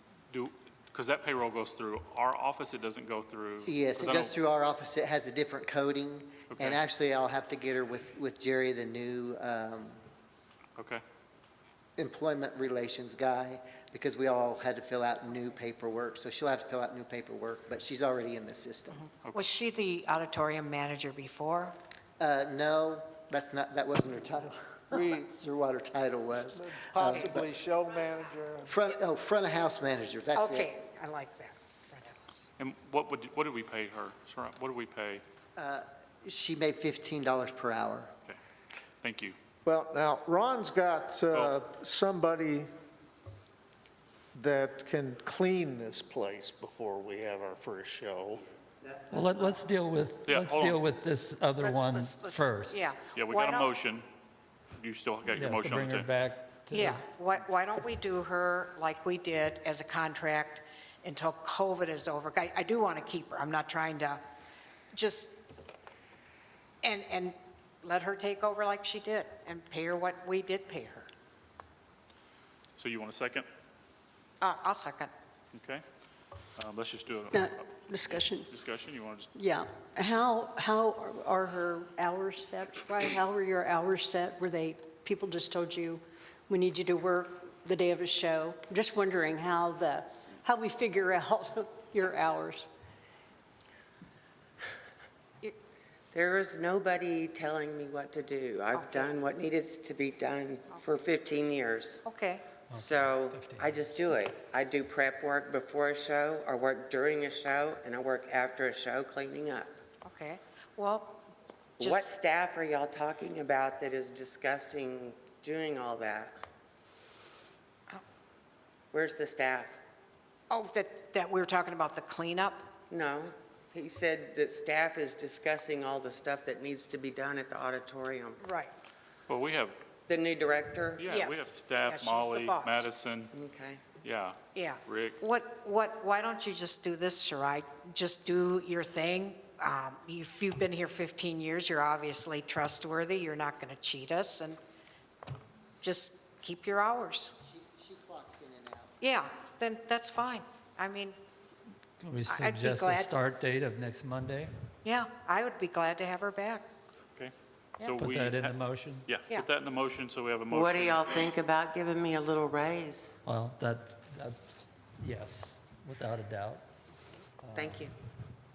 do, because that payroll goes through our office, it doesn't go through? Yes, 'cause it I goes don't- through our office. It has a different coding. Okay. And actually, I'll have to get her with, with Jerry, the new um, Okay, employment relations guy, because we all had to fill out new paperwork. So she'll have to fill out new paperwork, but she's already in the system. Was she the auditorium manager before? Uh, No, that's not, that wasn't her title. That's what her title was. Possibly show manager. Front, oh, front of house manager, that's it. Okay, I like that. Front house. and what would, what did we pay her? Soraya, what did we pay? Uh, She made $15 per hour. Okay, thank you. Well, now, Ron's got uh, somebody that can clean this place before we have our first show. Well, let, let's deal with, Yeah, let's hold on. deal with this other Let's- one let's- let's- first. Yeah. Yeah, we Why got a don't- motion. You still got your Yes, to motion on bring the her table. back to. Yeah, why, why don't we do her like we did as a contract until COVID is over? I, I do want to keep her, I'm not trying to, just, and, and let her take over like she did, and pay her what we did pay her. So you want a second? Uh, I'll second. Okay. Um, Let's just do Now, a Discussion, discussion. You want to just, yeah. How, how are her hours set? Right, how were your hours set? Were they, people just told you, we need you to work the day of a show? I'm Just wondering how the, how we figure out your hours. There is nobody telling me what to do. I've done what needed to be done for 15 years. Okay, So 15 I just do it. I do prep work before a show, I work during a show, and I work after a show cleaning up. okay, well, What just, staff are y'all talking about that is discussing doing all that? Where's the staff? oh, that, that we were talking about the cleanup? No, he said that staff is discussing all the stuff that needs to be done at the auditorium. Right. well, we have, The new director? yeah, we have Yes. Yeah, staff, she's the Molly, boss. Madison, Okay. yeah. Yeah. Rick. What, what, why don't you just do this, Shirai? Just do your thing. Um, If you've been here 15 years, you're obviously trustworthy, you're not going to cheat us, and just keep your hours. She, she clocks in and out. Yeah, then that's fine. I mean, Can We I- I'd be suggest a glad- start date of next Monday, yeah, I would be glad to have her back. Okay. So put we that in ha- the motion. Yeah, Yeah. put that in the motion, so we have a motion. What do y'all think about giving me a little raise? Well, that, that's, yes, without a doubt. Thank you.